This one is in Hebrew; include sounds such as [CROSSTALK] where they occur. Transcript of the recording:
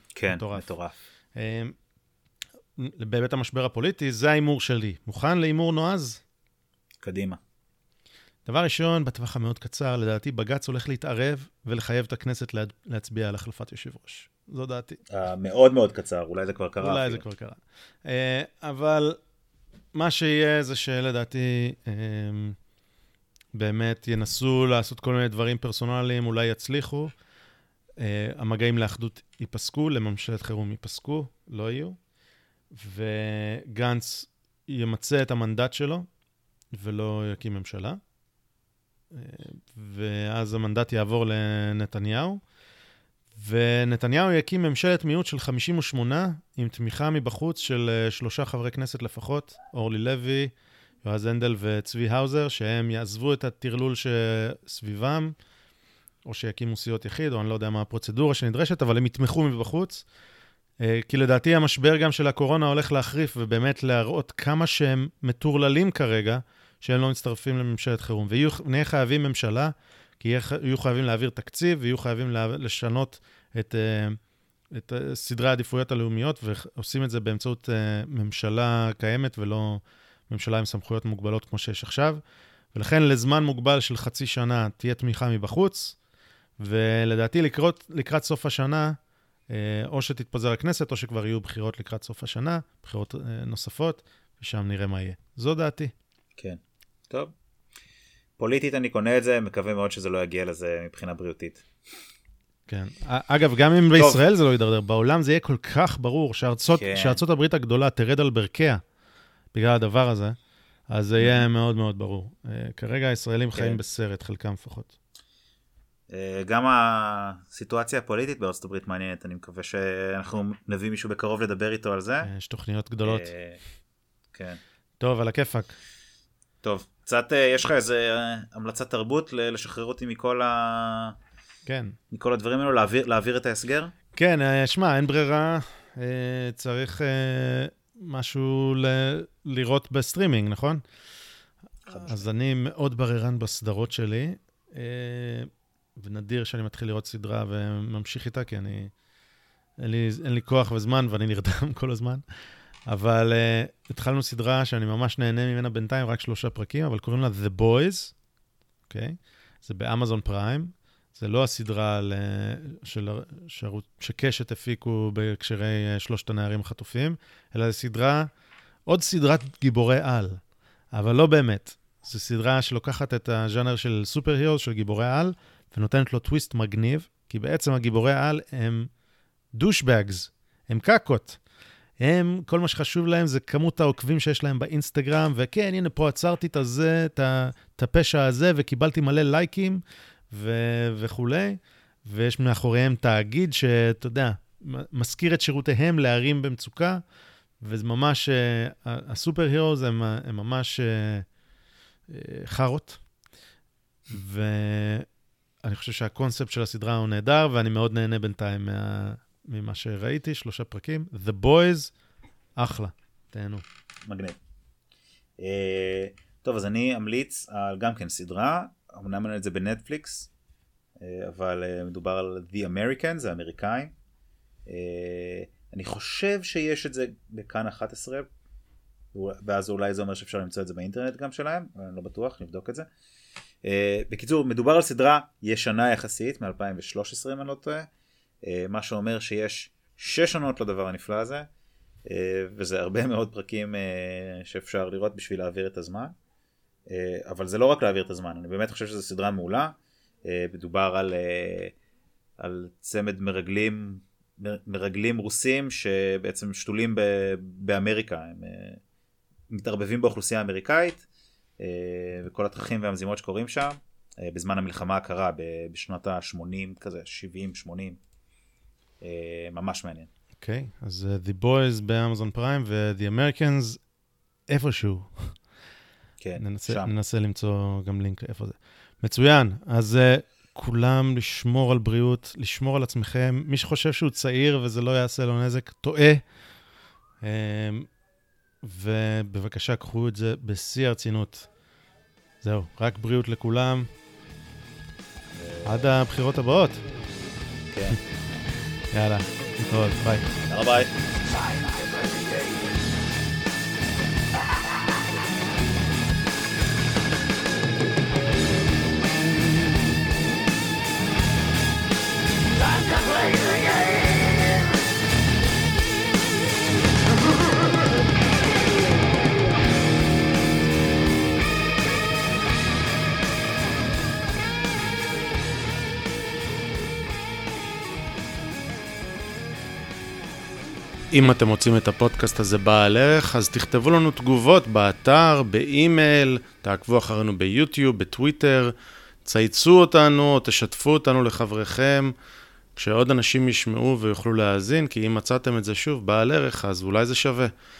כן, מטורף. מטורף. אה, בהיבט המשבר הפוליטי, זה ההימור שלי. מוכן להימור נועז? קדימה. דבר ראשון, בטווח המאוד קצר, לדעתי בג"ץ הולך להתערב ולחייב את הכנסת לה, להצביע על החלפת יושב ראש. זו דעתי. Uh, מאוד מאוד קצר, אולי זה כבר קרה. אולי אפילו. זה כבר קרה. Uh, אבל מה שיהיה זה שלדעתי uh, באמת ינסו לעשות כל מיני דברים פרסונליים, אולי יצליחו. Uh, המגעים לאחדות ייפסקו, לממשלת חירום ייפסקו, לא יהיו. וגנץ ימצה את המנדט שלו ולא יקים ממשלה. ואז המנדט יעבור לנתניהו, ונתניהו יקים ממשלת מיעוט של 58, עם תמיכה מבחוץ של אה, שלושה חברי כנסת לפחות, אורלי לוי, יועז הנדל וצבי האוזר, שהם יעזבו את הטרלול שסביבם, או שיקימו סיעות יחיד, או אני לא יודע מה הפרוצדורה שנדרשת, אבל הם יתמכו מבחוץ. אה, כי לדעתי המשבר גם של הקורונה הולך להחריף, ובאמת להראות כמה שהם מטורללים כרגע, שהם לא מצטרפים לממשלת חירום. ונהיה חייבים ממשלה, כי יהיו חייבים להעביר תקציב, ויהיו חייבים לשנות את, אה, את אה, סדרי העדיפויות הלאומיות, ועושים את זה באמצעות אה, ממשלה קיימת ולא ממשלה עם סמכויות מוגבלות כמו שיש עכשיו. ולכן לזמן מוגבל של חצי שנה תהיה תמיכה מבחוץ, ולדעתי לקרות, לקראת סוף השנה, או שתתפזר הכנסת, או שכבר יהיו בחירות לקראת סוף השנה, בחירות נוספות, ושם נראה מה יהיה. זו דעתי. כן. טוב. פוליטית אני קונה את זה, מקווה מאוד שזה לא יגיע לזה מבחינה בריאותית. כן. אגב, גם אם טוב. בישראל זה לא יידרדר, בעולם זה יהיה כל כך ברור שארצות, כן. שארצות הברית הגדולה תרד על ברכיה בגלל הדבר הזה, אז זה יהיה מאוד מאוד ברור. Uh, כרגע הישראלים כן. חיים בסרט, חלקם לפחות. Uh, גם הסיטואציה הפוליטית בארצות הברית מעניינת, אני מקווה שאנחנו נביא מישהו בקרוב לדבר איתו על זה. יש תוכניות גדולות. כן. טוב, על הכיפאק. טוב, קצת אה, יש לך איזה אה, המלצת תרבות לשחרר אותי מכל ה... כן. מכל הדברים האלו, להעביר, להעביר את ההסגר? כן, אה, שמע, אין ברירה, צריך משהו ל... לראות בסטרימינג, נכון? אז אני מאוד בררן בסדרות שלי, ונדיר שאני מתחיל לראות סדרה וממשיך איתה, כי אני... אין לי, אין לי כוח וזמן ואני נרדם [LAUGHS] כל הזמן. אבל uh, התחלנו סדרה שאני ממש נהנה ממנה בינתיים, רק שלושה פרקים, אבל קוראים לה The Boys, אוקיי? Okay? זה באמזון פריים. זה לא הסדרה ל... של... שערוץ... שקשת הפיקו בהקשרי uh, שלושת הנערים החטופים, אלא זו סדרה, עוד סדרת גיבורי על, אבל לא באמת. זו סדרה שלוקחת את הז'אנר של סופר הירו, של גיבורי על, ונותנת לו טוויסט מגניב, כי בעצם הגיבורי על הם דושבגס, הם קקות. הם, כל מה שחשוב להם זה כמות העוקבים שיש להם באינסטגרם, וכן, הנה, פה עצרתי את הזה, את הפשע הזה, וקיבלתי מלא לייקים ו- וכולי, ויש מאחוריהם תאגיד שאתה יודע, מזכיר את שירותיהם לערים במצוקה, וזה ממש, הסופר הירוז הם, הם ממש אה, אה, חארות, ואני חושב שהקונספט של הסדרה הוא נהדר, ואני מאוד נהנה בינתיים מה... ממה שראיתי, שלושה פרקים. The Boys, אחלה, תהנו. מגניב. Uh, טוב, אז אני אמליץ על גם כן סדרה, אמנם אין את זה בנטפליקס, uh, אבל uh, מדובר על The Americans, זה האמריקאים. Uh, אני חושב שיש את זה בכאן 11, ואז אולי זה אומר שאפשר למצוא את זה באינטרנט גם שלהם, אני לא בטוח, נבדוק את זה. Uh, בקיצור, מדובר על סדרה ישנה יחסית, מ-2013 אם אני לא טועה. אה, מה שאומר שיש שש עונות לדבר הנפלא הזה, אה, וזה הרבה [LAUGHS] מאוד פרקים אה, שאפשר לראות בשביל להעביר את הזמן. אבל זה לא רק להעביר את הזמן, אני באמת חושב שזו סדרה מעולה. מדובר על, על צמד מרגלים, מרגלים רוסים שבעצם שתולים ב, באמריקה, הם מתערבבים באוכלוסייה האמריקאית וכל התככים והמזימות שקורים שם בזמן המלחמה הקרה בשנות ה-80 כזה, 70, 80. אה, ממש מעניין. אוקיי, okay, אז uh, The Boys באמזון פריים ו-The Americans איפשהו. כן, ננסה, שם. ננסה למצוא גם לינק איפה זה. מצוין. אז uh, כולם לשמור על בריאות, לשמור על עצמכם. מי שחושב שהוא צעיר וזה לא יעשה לו נזק, טועה. Um, ובבקשה, קחו את זה בשיא הרצינות. זהו, רק בריאות לכולם. עד הבחירות הבאות. כן. יאללה, להתראות, ביי. יאללה ביי. Time אם אתם מוצאים את הפודקאסט הזה בעל ערך, אז תכתבו לנו תגובות באתר, באימייל, תעקבו אחרינו ביוטיוב, בטוויטר, צייצו אותנו או תשתפו אותנו לחבריכם, כשעוד אנשים ישמעו ויוכלו להאזין, כי אם מצאתם את זה שוב בעל ערך, אז אולי זה שווה.